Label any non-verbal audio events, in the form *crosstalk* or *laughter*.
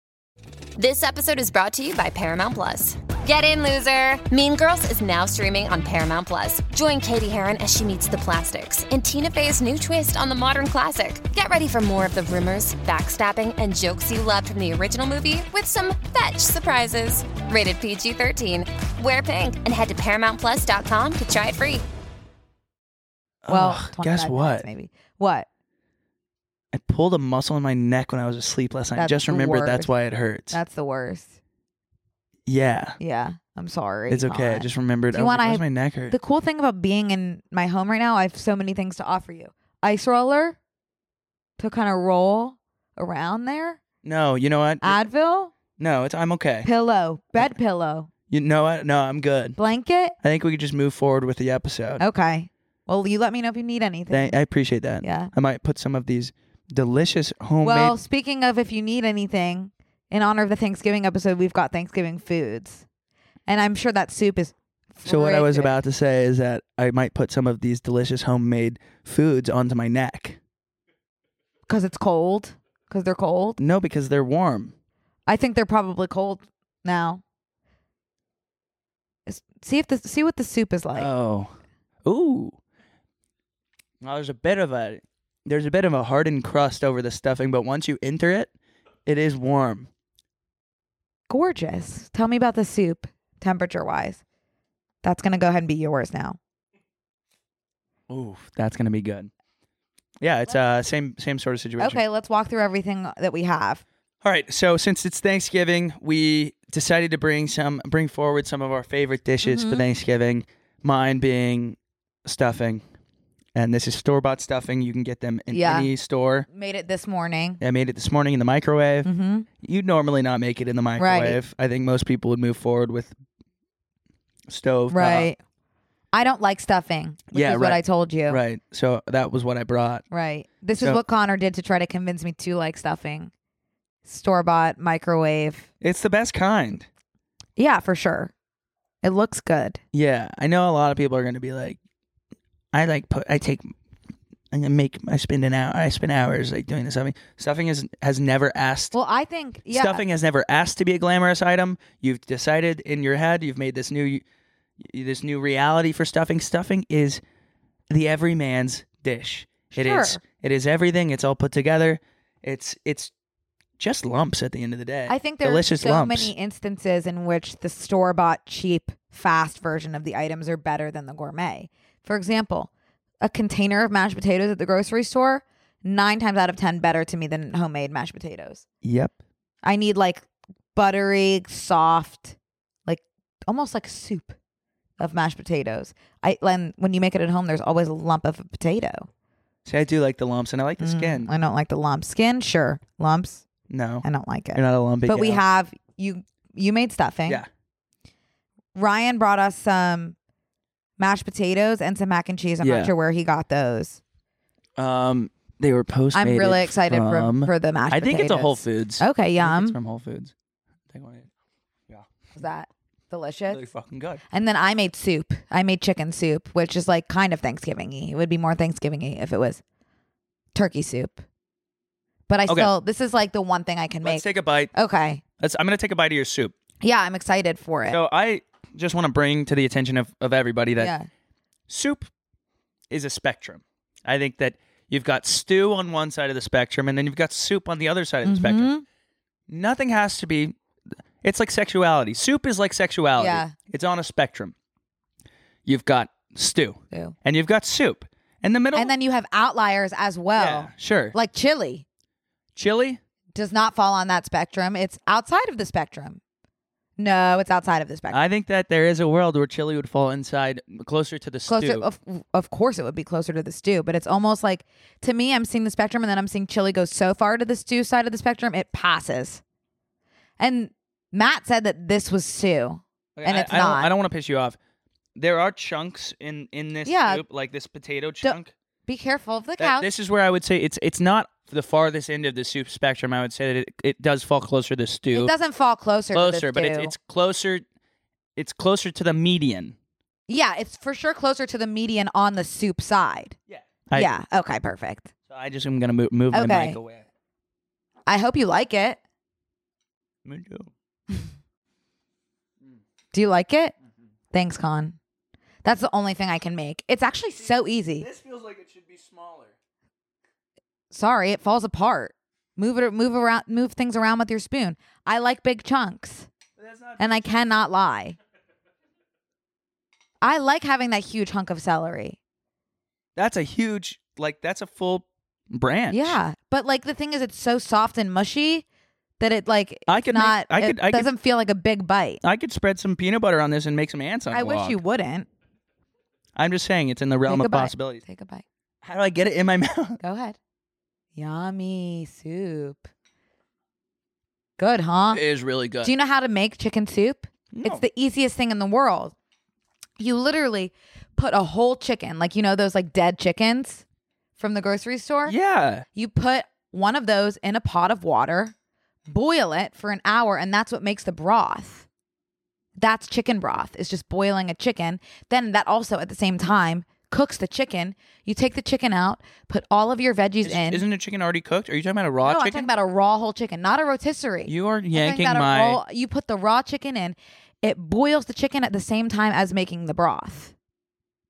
This episode is brought to you by Paramount Plus. Get in, loser! Mean Girls is now streaming on Paramount Plus. Join Katie Heron as she meets the plastics and Tina Fey's new twist on the modern classic. Get ready for more of the rumors, backstabbing, and jokes you loved from the original movie with some fetch surprises. Rated PG 13. Wear pink and head to ParamountPlus.com to try it free. Well, Ugh, 25 guess minutes what? Maybe. What? I pulled a muscle in my neck when I was asleep last night. I That's just the remembered that's worst. why it hurts. That's the worst. yeah, Yeah, I'm sorry. it's okay. I Hannah. just remembered. Do you I was want like, I- "Why's my neck hurt? The cool thing about being in my home right now, I have so many things to offer you. Ice roller to kind of roll around there. no, you know what? Advil, no, it's I'm Eh. *laughs* okay. pillow, bed pillow, You know what? No, I'm good. blanket. I think we could just move forward with the episode. Okay. Well, you let me know if you need anything. Thank- I appreciate that. Yeah. I might put some of these delicious homemade. Well, speaking of if you need anything, in honor of the Thanksgiving episode, we've got Thanksgiving foods. And I'm sure that soup is so what I was friggin- about to say is that I might put some of these delicious homemade foods onto my neck. cuz it's cold, cuz they're cold. No, because they're warm. I think they're probably cold now. Is- See if the see what the soup is like. oh, ooh. Now there's a bit of a there's a bit of a hardened crust over the stuffing, but once you enter it, it is warm. Gorgeous. Tell me about the soup, temperature wise. That's gonna go ahead and be yours now. Ooh, that's gonna be good. Yeah, it's uh same same sort of situation. Okay, let's walk through everything that we have. All right. So since it's Thanksgiving, we decided to bring some bring Mm-hmm. forward some of our favorite dishes for Thanksgiving. Mine being stuffing And this is store bought stuffing. You can get them in Yeah. any store. Made it this morning. I made it this morning in the microwave. Mhm. You'd normally not make it in the microwave. I think most people would move forward with stove. uh, top. Right. I don't like stuffing, which Yeah, is what right. I told you. Right. So that was what I brought. Right. This is So- what Connor did to try to convince me to like stuffing. Store bought, microwave. It's the best kind. Yeah, for sure. It looks good. Yeah, I know a lot of people are going to be like, I like put, I take, I make, I spend an hour, I spend hours like doing this stuffing. Stuffing is has never asked. Well, I think yeah. Stuffing has never asked to be a glamorous item. You've decided in your head. You've made this new, this new reality for stuffing. Stuffing is the everyman's dish. It is. Sure. It is everything. It's all put together. It's it's just lumps at the end of the day. I think there delicious are so lumps. many instances in which the store bought cheap fast version of the items are better than the gourmet. For example, a container of mashed potatoes at the grocery store, 9 times out of 10 better to me than homemade mashed potatoes. Yep. I need like buttery, soft, like almost like soup of mashed potatoes. I and when you make it at home, there's always a lump of a potato. Mm, See, I do like the lumps, and I like the skin. I don't like the lump skin. Sure, lumps. No, I don't like it. you're not a lumpy. but we gal. have you. You made stuffing. Yeah. Ryan brought us some mashed potatoes and some mac and cheese. I'm Yeah. not sure where he got those. Um, they were post. I'm really excited from, for, for the mashed. I think it's a Whole potatoes. Foods. I Okay, think yum. It's from Whole Foods. Take one. Is that delicious? Really fucking good. And then I made soup. I made chicken soup, which is like kind of Thanksgiving-y. It would be more Thanksgiving-y if it was turkey soup. But I Okay. still this is like the one thing I can Let's make. take a bite. okay. Let's, I'm gonna take a bite of your soup. Yeah, I'm excited for it. So I just want to bring to the attention of, of everybody that yeah. soup is a spectrum. I think that you've got stew on one side of the spectrum, and then you've got soup on the other side of the Mm-hmm. spectrum. Nothing has to be. It's like sexuality. Soup is like sexuality. Yeah. It's on a spectrum. You've got stew, Ew. and you've got soup, and the middle. And then you have outliers as well. yeah, sure. Like chili chili. does not fall on that spectrum. It's outside of the spectrum. No, it's outside of the spectrum. I think that there is a world where chili would fall inside closer to the closer oh, stew. of of course it would be closer to the stew but it's almost like to me i'm seeing the spectrum and then i'm seeing chili go so far to the stew side of the spectrum it passes and matt said that this was stew Okay, and I, it's I don't, not. I don't want to piss you off. There are chunks in in this Yeah. soup, like this potato chunk. be careful of the That- couch this is where I would say it's it's not the farthest end of the soup spectrum. I would say that it, it does fall closer to stew, it doesn't fall closer to the closer, but it's, stew. it's closer. It's closer to the median. yeah it's for sure closer to the median on the soup side I, yeah okay perfect So I just am gonna move, move my Okay. mic away. i hope you like it do you like it Mm-hmm. thanks con that's the only thing i can make it's actually so easy feels like it should be smaller. sorry, it falls apart. Move it, move around, move things around with your spoon. I like big chunks, and I cannot lie. I like having that huge hunk of celery. That's a huge like that's a full branch. Yeah, but like the thing is, it's so soft and mushy that it like I it's could make- not. I it could- I could- doesn't feel like a big bite. I could spread some peanut butter on this and make some ants on I a wish log. you wouldn't. I'm just saying it's in the realm Take a of bite. possibilities. Take a bite. How do I get it in my *laughs* mouth? Go ahead. Yummy soup. Good, huh? It is really good. Do you know how to make chicken soup? No. It's the easiest thing in the world. You literally put a whole chicken, like you know those like dead chickens from the grocery store? yeah. You put one of those in a pot of water, boil it for an hour, and that's what makes the broth. That's chicken broth. It's just boiling a chicken. Then that also at the same time cooks the chicken. You take the chicken out, put all of your veggies Is, in. not a chicken already cooked? Are you talking about a raw no, I'm chicken? talking about a raw whole chicken, not a rotisserie. you are I'm talking yanking about a my. raw- you put the raw chicken in. It boils the chicken at the same time as making the broth.